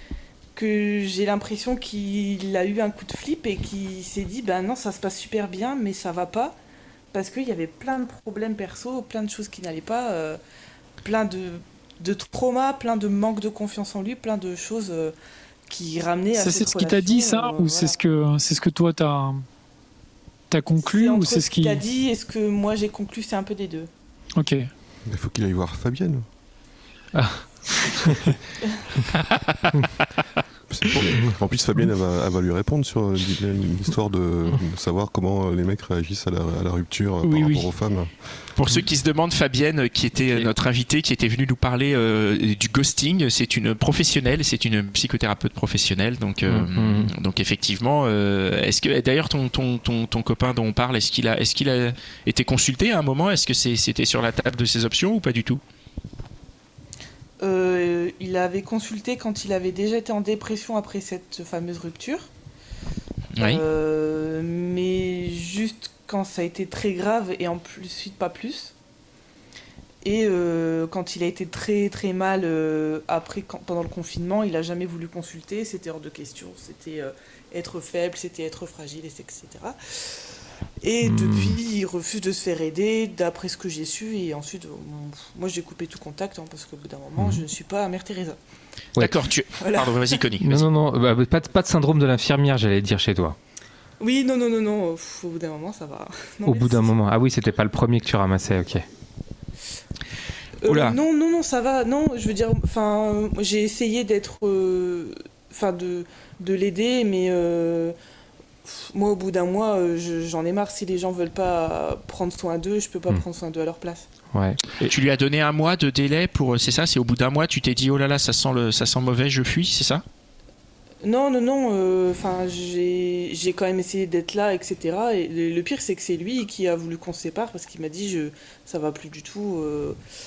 que j'ai l'impression qu'il a eu un coup de flip et qu'il s'est dit, ben non, ça se passe super bien, mais ça va pas parce qu'il y avait plein de problèmes perso, plein de choses qui n'allaient pas, euh, plein de de traumas, plein de manque de confiance en lui, plein de choses euh, qui ramenaient à Ça, c'est ce qu'il t'a dit, ça euh, Ou voilà. c'est ce que, c'est ce que toi, t'as as conclu Ou c'est ce qu'il qui. a dit et ce que moi j'ai conclu, c'est un peu des deux. Ok. Il faut qu'il aille voir Fabienne. Bon. En plus, Fabienne, elle va, elle va lui répondre sur l'histoire de, de savoir comment les mecs réagissent à la, à la rupture Oui, par oui. rapport aux femmes. Pour ceux qui se demandent, Fabienne, euh, qui était euh, notre invitée, qui était venue nous parler euh, du ghosting, c'est une professionnelle, c'est une psychothérapeute professionnelle. Donc, euh, Mhm. donc effectivement, euh, est-ce que d'ailleurs ton, ton, ton, ton copain dont on parle, est-ce qu'il a, est-ce qu'il a été consulté à un moment? Est-ce que c'était sur la table de ses options ou pas du tout? Euh, il avait consulté quand il avait déjà été en dépression après cette fameuse rupture. Oui. Euh, mais juste quand ça a été très grave et en plus suite pas plus. Et euh, quand il a été très très mal après, pendant le confinement, il a jamais voulu consulter. C'était hors de question. C'était être faible, c'était être fragile, etc. Et Hmm. depuis, il refuse de se faire aider, d'après ce que j'ai su. Et ensuite, moi, j'ai coupé tout contact hein, parce qu'au bout d'un moment, Hmm. je ne suis pas Mère Teresa. Ouais. D'accord, tu. Voilà. Pardon, vas-y, Connie. Non, non, non, bah, pas, de- pas de syndrome de l'infirmière, j'allais dire chez toi. Oui, non, non, non, non. pff, au bout d'un moment, ça va. Non, Au bout d'un moment. Ah oui, c'était pas le premier que tu ramassais, ok. Euh, Oula. non, non, non, ça va. Non, je veux dire, enfin, j'ai essayé d'être, euh, enfin, de, de l'aider, mais euh, moi, au bout d'un mois, euh, je- j'en ai marre. Si les gens veulent pas prendre soin d'eux, je peux pas Hmm. prendre soin d'eux à leur place. Ouais. Et- Tu lui as donné un mois de délai pour. C'est ça C'est au bout d'un mois, tu t'es dit, oh là là, ça sent, le, ça sent mauvais, je fuis, c'est ça? Non, non, non. euh, Enfin, j'ai, j'ai quand même essayé d'être là, etc. Et le, le pire, c'est que c'est lui qui a voulu qu'on se sépare parce qu'il m'a dit, je, ça va plus du tout. euh,